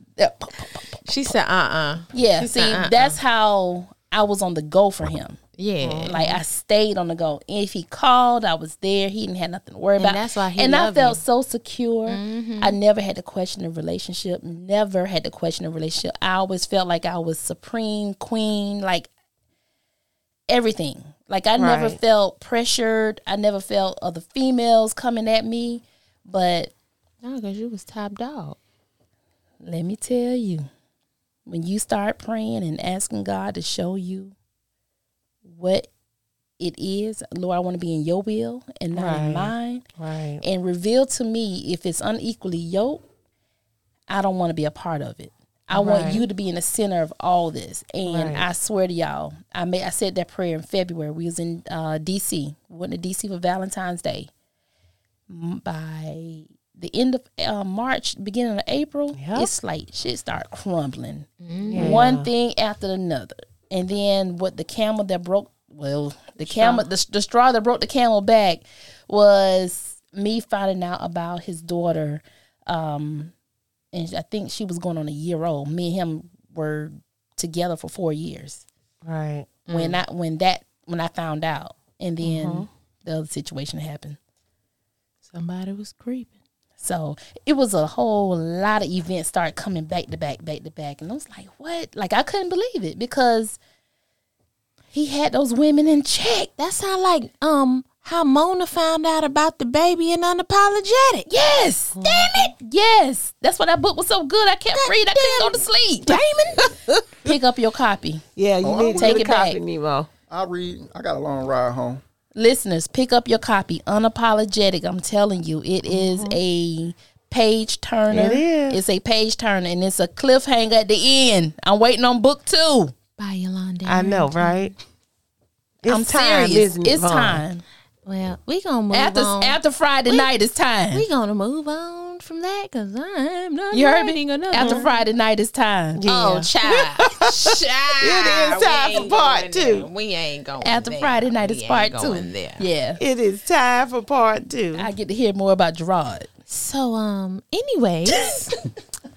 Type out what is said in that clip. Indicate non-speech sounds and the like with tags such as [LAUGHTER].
[LAUGHS] She said, uh uh yeah, She see, said, uh-uh. that's how I was on the go for him. Yeah. Like I stayed on the go. If he called, I was there. He didn't have nothing to worry And about. that's why he And I felt you. so secure. Mm-hmm. I never had to question the relationship. Never had to question the relationship. I always felt like I was supreme queen. Like everything. Like I never felt pressured. I never felt other females coming at me. But No, because you was top dog. let me tell you, when you start praying and asking God to show you what it is, Lord, I want to be in your will and not in mine, Right. and reveal to me if it's unequally yoked, I don't want to be a part of it. I want you to be in the center of all this. And Right. I swear to y'all, I made I said that prayer in February. We was in uh, DC. We went to DC for Valentine's Day. By the end of uh, March, beginning of April, Yep. it's like shit start crumbling. Yeah. One thing after another. And then what the camel that broke well, the camel the, the straw that broke the camel back was me finding out about his daughter um and I think she was going on a year old. Me and him were together for 4 years. Right. When I when that when I found out and then Mm-hmm. the other situation happened. Somebody was creeping. So it was a whole lot of events started coming back to back, back to back. And I was like, what? Like, I couldn't believe it because he had those women in check. That sound like um how Mona found out about the baby and unapologetic. Yes. Damn it. Yes. That's why that book was so good. I kept reading. I couldn't go to sleep. Damon. [LAUGHS] Pick up your copy. Yeah, you Oh, need to take it a copy, back. Nemo. I read. I got a long ride home. Listeners, pick up your copy. Unapologetic. I'm telling you, it is a page turner. It is. It's a page turner and it's a cliffhanger at the end. I'm waiting on book two. Bye, Yolanda. I know, right? It's I'm time, serious. isn't it, it's Von? time. Well, we gonna move After on. after Friday night, it's time. we gonna move on from that because I'm not you heard writing me. another After. Friday night, it's time. Oh, [LAUGHS] child. child. It is We time for part two. there. We ain't going to. After there. Friday night, We it's ain't part going two. There. Yeah, It is time for part two. I get to hear more about Gerard. So, um, anyways, [LAUGHS]